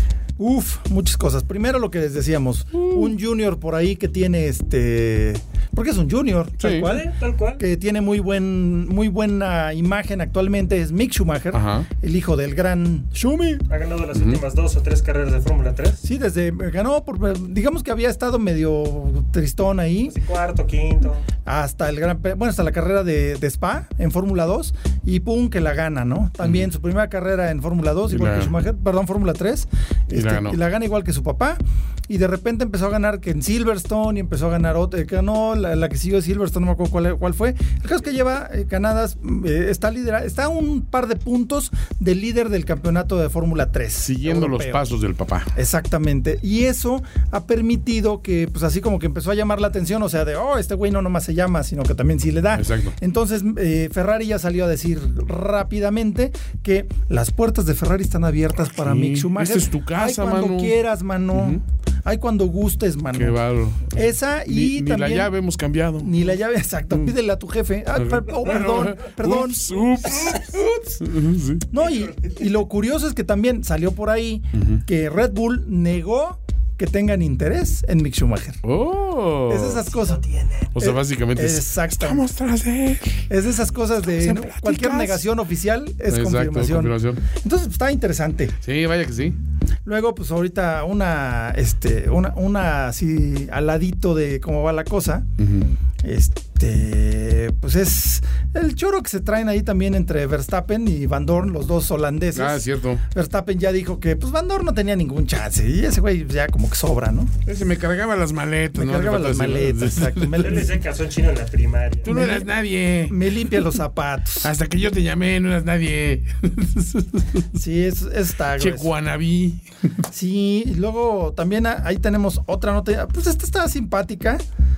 Uf, muchas cosas. Primero lo que les decíamos, un junior por ahí que tiene este porque es un junior, Sí. tal cual. Sí, Tal cual. que tiene muy buen muy buena imagen actualmente es Mick Schumacher, Ajá. el hijo del gran Schumi. Ha ganado las últimas dos o tres carreras de Fórmula 3. Sí, desde ganó por digamos que había estado medio tristón ahí Cuarto, quinto. hasta el gran Pre- bueno, hasta la carrera de, de Spa en Fórmula 2 y pum que la gana, ¿no? También su primera carrera en Fórmula 2 Y igual la- que Schumacher, perdón, Fórmula 3, Y la ganó. y la gana igual que su papá y de repente empezó a ganar que en Silverstone y empezó a ganar otra, eh, ganó la, la que siguió de Silverstone, no me acuerdo cuál, cuál fue. El caso es que lleva eh, ganadas mm, eh, está lidera, está a un par de puntos del líder del campeonato de Fórmula 3. Siguiendo los europeo. Eh, pasos del papá. Exactamente. Y eso ha permitido que, pues así como que empezó a llamar la atención, o sea, de, oh, este güey no nomás se llama, sino que también sí le da. Exacto. Entonces, eh, Ferrari ya salió a decir rápidamente que las puertas de Ferrari están abiertas para Sí. Mick Schumacher. Esta es tu casa, Ay, cuando mano. quieras, mano. Ujú. Ay, cuando gustes, mano. Qué bárbaro. Esa Ni- Eh, y ni, también... la llave hemos cambiado. Ni la llave, exacto. Pídele a tu jefe. Ah, per- oh, perdón, perdón. Ups, ups, ups. Sí. No, y, y lo curioso es que también salió por ahí que Red Bull negó que tengan interés en Mick Schumacher. Oh. Es de esas cosas. O sea, Eh, básicamente es, exacto. Estamos tras él. Es de esas cosas de en ¿no? pláticas. cualquier negación oficial es Exacto, confirmación. confirmación. Entonces pues, está interesante. Sí, vaya que sí. Luego, pues ahorita una, este, una, una así aladito de cómo va la cosa. Este, pues es el choro que se traen ahí también entre Verstappen y Van Dorn, los dos holandeses. Ah, es cierto. Verstappen ya dijo que pues Van Dorn no tenía ningún chance y ese güey ya como que sobra, ¿no? Ese Eh, me cargaba las maletas. Me ¿no? cargaba Le las faltaba decir- maletas, exacto. Me, Yo le hice caso en chino en la primaria. Tú no eras nadie. me limpia los zapatos. Hasta que yo te llamé, no eras nadie. Sí, es, está Che, grueso. Guanabí. Sí, y luego también a- ahí tenemos otra nota. Pues esta está simpática.